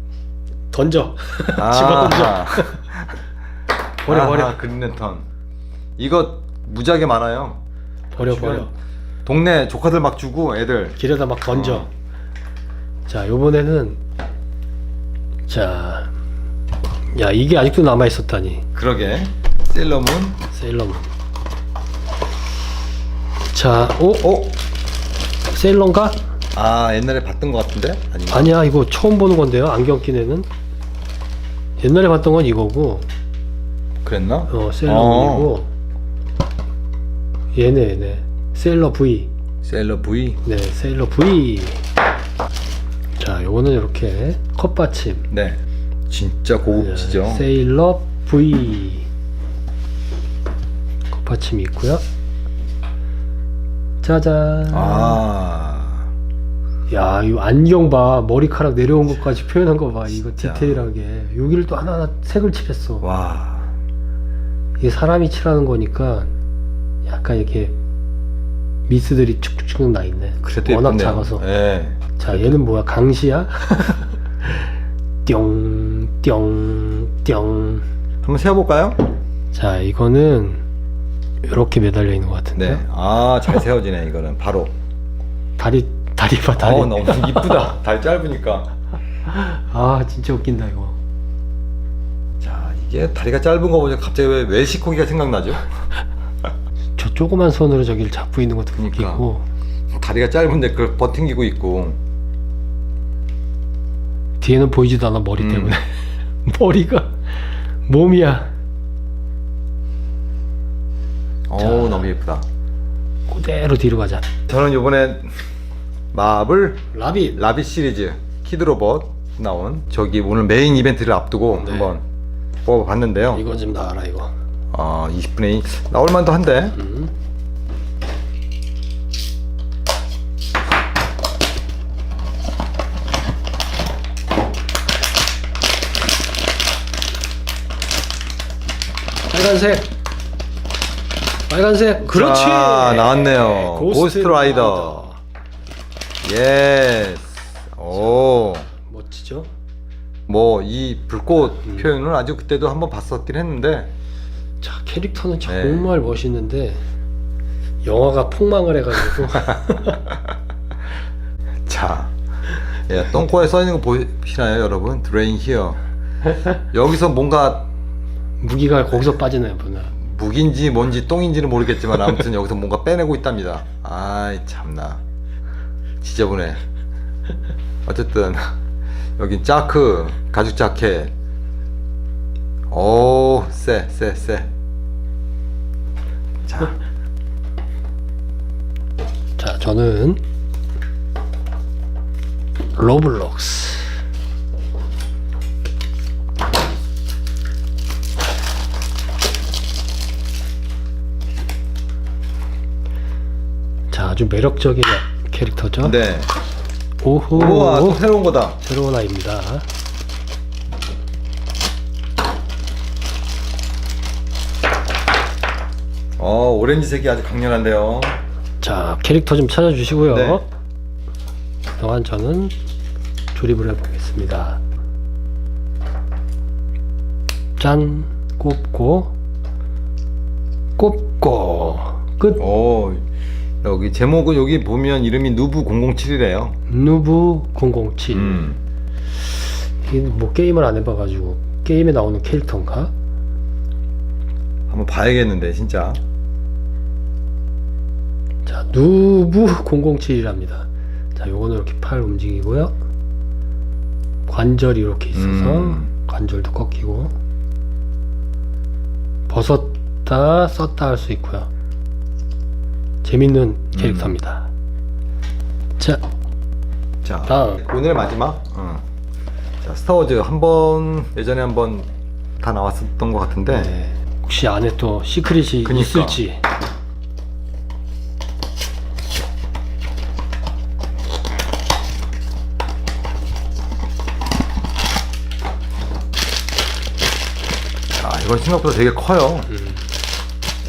던져. 아하 집어 던져. 버려 아하, 버려 그린 랜턴 이거 무지하게 많아요 버려 주변 버려. 동네 조카들 막 주고 애들 길에다 막 던져. 어. 자, 요번에는 자, 야 이게 아직도 남아 있었다니. 그러게 셀러문 세일러문. 자, 오, 어? 세일러인가? 아 옛날에 봤던 것 같은데? 아닌가? 아니야, 이거 처음 보는 건데요. 안경 낀 애는. 옛날에 봤던 건 이거고, 그랬나? 어, 세일러문이고, 얘네, 얘네. 세일러 V. 셀러 V 네, 세일러 V. 자, 요거는 이렇게 컵받침. 네 진짜 고급지죠. 네, 세일러 V 컵받침이 있고요. 짜잔. 아, 야, 이 안경 봐. 머리카락 내려온 것까지 표현한 거 봐. 이거 진짜. 디테일하게. 여기를 또 하나하나 색을 칠했어. 와, 이게 사람이 칠하는 거니까 약간 이렇게 미스들이 축축축 나 있네. 그래도 워낙 예쁘네요. 작아서. 예. 자, 얘는 뭐야? 강시야? 뿅. 한번 세워볼까요? 자, 이거는 이렇게 매달려 있는 것 같은데. 네. 아, 잘 세워지네 이거는 바로. 다리, 다리 봐, 다리. 어, 너무 이쁘다. 달 짧으니까. 아, 진짜 웃긴다 이거. 자, 이게 다리가 짧은 거 보니까 갑자기 왜 웰시코기가 생각나죠? 저 조그만 손으로 저기를 잡고 있는 것도 그러니까. 웃기고. 다리가 짧은데 그걸 버팅기고 있고. 뒤에는 보이지도 않아 머리 음. 때문에. 머리가 몸이야. 어우, 너무 예쁘다. 그대로 뒤로 가자. 저는 이번에 마블 라빗. 라빗 시리즈 키드로봇 나온 저기 오늘 메인 이벤트를 앞두고 네. 한번 뽑아봤는데요. 이거 좀 나와라 이거. 어, 20분의 2 나올 만도 한데 음. 빨간색. 빨간색. 그렇지. 자, 나왔네요. 고스트 라이더. 라이더. 예스. 오. 멋지죠? 뭐 이 불꽃 음. 표현을 아주 그때도 한번 봤었긴 했는데 자 캐릭터는 네. 정말 멋있는데 영화가 폭망을 해가지고. 자 예, 똥꼬에 써 있는 거 보시나요 여러분? 드레인 히어 여기서 뭔가 무기가 거기서 빠지나요 보나 무기인지 뭔지 똥인지는 모르겠지만 아무튼 여기서 뭔가 빼내고 있답니다. 아이 참나. 지저분해. 어쨌든 여긴 짜크 가죽 자켓. 오쎄쎄쎄 자. 자 저는 로블록스. 자 아주 매력적인 캐릭터죠? 네. 오호. 우와 또 새로운 거다. 새로운 아이입니다 어 오렌지색이 아주 강렬한데요. 자 캐릭터 좀 찾아주시고요. 네. 그동안 저는 조립을 해보겠습니다. 짠 꼽고 꼽고 끝. 오 여기 제목은 여기 보면 이름이 누브 007이래요. 누브 007 음. 이게 뭐 게임을 안 해봐가지고 게임에 나오는 캐릭터인가? 한번 봐야겠는데 진짜 자 누브 007이랍니다. 자 요거는 이렇게 팔 움직이고요. 관절이 이렇게 있어서 음. 관절도 꺾이고. 벗었다 썼다 할 수 있고요. 재밌는 캐릭터입니다. 자. 자 다음. 오늘의 마지막. 어. 자 스타워즈 한 번 예전에 한 번 다 나왔었던 것 같은데. 네, 혹시 안에 또 시크릿이 그니까. 있을지 이건 생각보다 되게 커요